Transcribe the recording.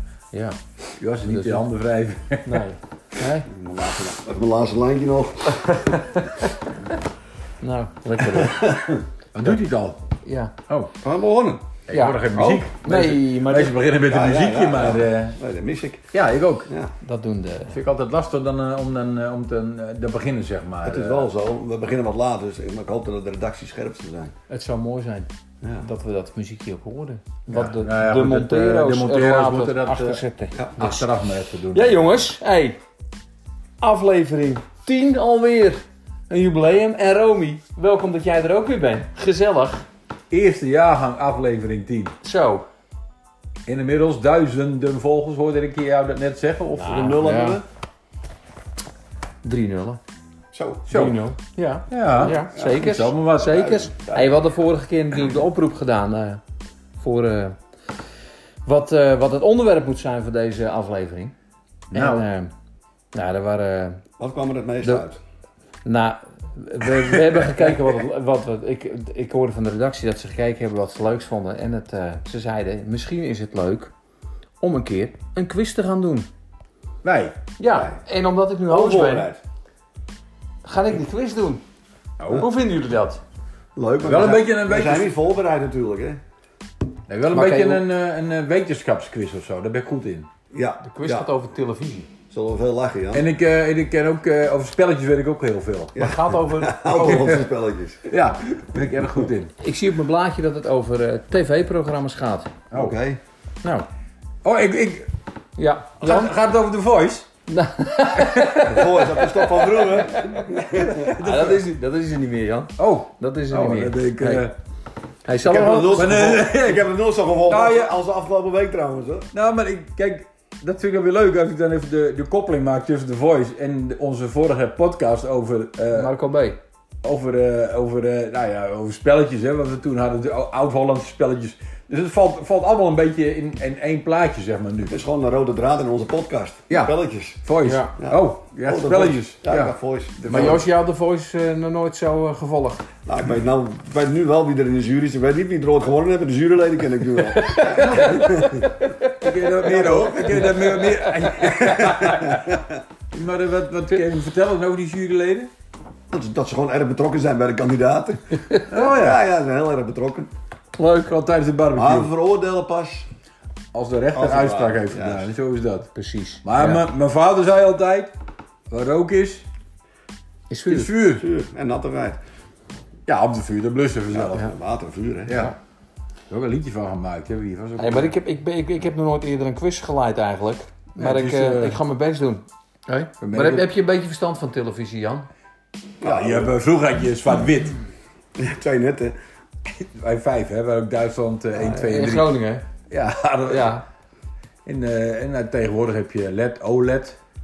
Ja, Ja, ze niet Dus- de handen wrijven. nee. nee. Mijn laatste, even mijn laatste lijntje nog. Nou, lekker hoor. Wat doet hij Oh, het al? Ja. Oh, Gaan we begonnen. ik Ja. hoor nog geen muziek. Nee, maar Mensen dat, beginnen met Ja, een ja, muziekje, ja, maar... eh, Nee, dat mis ik. ja, ik ook. Ja. dat doen de... Vind ik altijd lastig dan, eh, om, dan, eh, om te, eh, te beginnen, zeg maar. eh, Het is wel zo, we beginnen wat later, dus ik- maar ik hoop dat de redactie scherp zal zijn. Het zou mooi zijn Ja. dat we dat muziekje ook horen. Ja. Wat de, Nou ja, de goed, het, eh, de Montero's, Montero's er later moeten dat, eh, achter zetten. ja. Achteraf maar even doen. Ja jongens, hey. aflevering 10 alweer. Een jubileum. En Romy, welkom dat jij er ook weer bent. Gezellig. Eerste jaargang, aflevering 10. Zo. Inmiddels duizenden volgers, hoorde ik jou dat net zeggen. Of Nou, Een nul ja. hebben 3 0 Zo. Zo. Ja. Ja, Ja, zeker. Zal maar wat. Zeker. Hey, we hadden vorige keer natuurlijk de oproep gedaan eh, voor eh, wat, eh, wat het onderwerp moet zijn voor deze aflevering. Nou. En, eh, nou, er waren... eh, Wat kwam er het meest De- uit? Nou, we, we hebben gekeken wat, het- wat, we- ik, ik hoorde van de redactie dat ze gekeken hebben wat ze leuks vonden. En het, eh, ze zeiden, misschien is het leuk om een keer een quiz te gaan doen. Wij. Ja, en omdat ik nu host ben, Onvoorbereid. ga ik die quiz doen. Hoe vinden jullie dat? Leuk. Wel maar we een zijn- beetje een We beetje- zijn niet voorbereid natuurlijk, hè? Nee, wel een Maar beetje kijk, een, eh, een eh, wetenschapsquiz of zo, daar ben ik goed in. Ja. De quiz ja. gaat over televisie. Zullen we veel lachen, Jan? En ik, eh, en ik ken ook, eh, over spelletjes weet ik ook heel veel. Maar het gaat over... Ook onze spelletjes. Ja, daar ben ik erg goed in. Ik zie op mijn blaadje dat het over eh, tv-programma's gaat. Oké. Nou, Oh, ik, ik, ja. gaat, gaat het over The Voice? Voor is dat de stap van vroeger. Ah, dat, is, het- dat is er niet meer, Jan. Oh, Dat is er oh niet meer. dat ben ik... Nee. eh, Hij zal Ik heb er een wel... nul Maar nee, gevolgd. Ik heb een nul zo gevolgd Nou, als- ja. als de afgelopen week trouwens. Hoor. Nou, maar ik, kijk, dat vind ik dan weer leuk als ik dan even de, de koppeling maak tussen The Voice en de- onze vorige podcast over, eh, Marco B. over, eh, over, eh, nou ja, over spelletjes, hè, wat we toen hadden, de ou- oud-Hollandse spelletjes. Dus het valt, valt allemaal een beetje in, in één plaatje, zeg maar nu. Het is gewoon een rode draad in onze podcast. Ja. Spelletjes. Voice. Ja. Ja. Oh, ja, Oh, de spelletjes. voice. Ja, Ja, de voice. Maar Josje had de voice eh, nog nooit zo eh, gevolgd. Nou, ik weet, nou, ik weet nu wel wie er in de jury is. Ik weet niet wie er ooit gewonnen heeft. maar De juryleden ken ik nu wel. Ik ken dat meer hoor. Ik ken dat meer. meer. maar eh, wat, wat kun je me vertellen over die juryleden? Dat, ze- dat ze gewoon erg betrokken zijn bij de kandidaten. Oh Ja, ja, ze zijn heel erg betrokken. Leuk. Al tijdens de Maar we barbecue. veroordelen pas. Als de rechter Ah, Als het uitspraak waar. heeft Ja. gedaan. Zo is dat. Precies. Maar Ja. mijn- mijn vader zei altijd, waar rook is, Is is vuur. vuur. Vuur en nattigheid. Ja, op de vuur, dan blussen we zelf. Oh, Ja. Ja. Water, vuur, hè? Er is ook een liedje van gemaakt, hebben we hier. Was ook Hey, maar ik heb, ik, ben- ik, ik heb nog nooit eerder een quiz geleid eigenlijk. Maar het ik, is, eh, eh, ik ga mijn best doen. Maar merken- heb, heb je een beetje verstand van televisie, Jan? Ja, je hebt, eh, vroeger had je zwart-wit. Nou, Twee netten. Wij vijf, hè. Wij ook Duitsland eh, 1, 2 en In 3. Groningen? Ja, dat- Ja. En, eh, en eh, tegenwoordig heb je LED, OLED.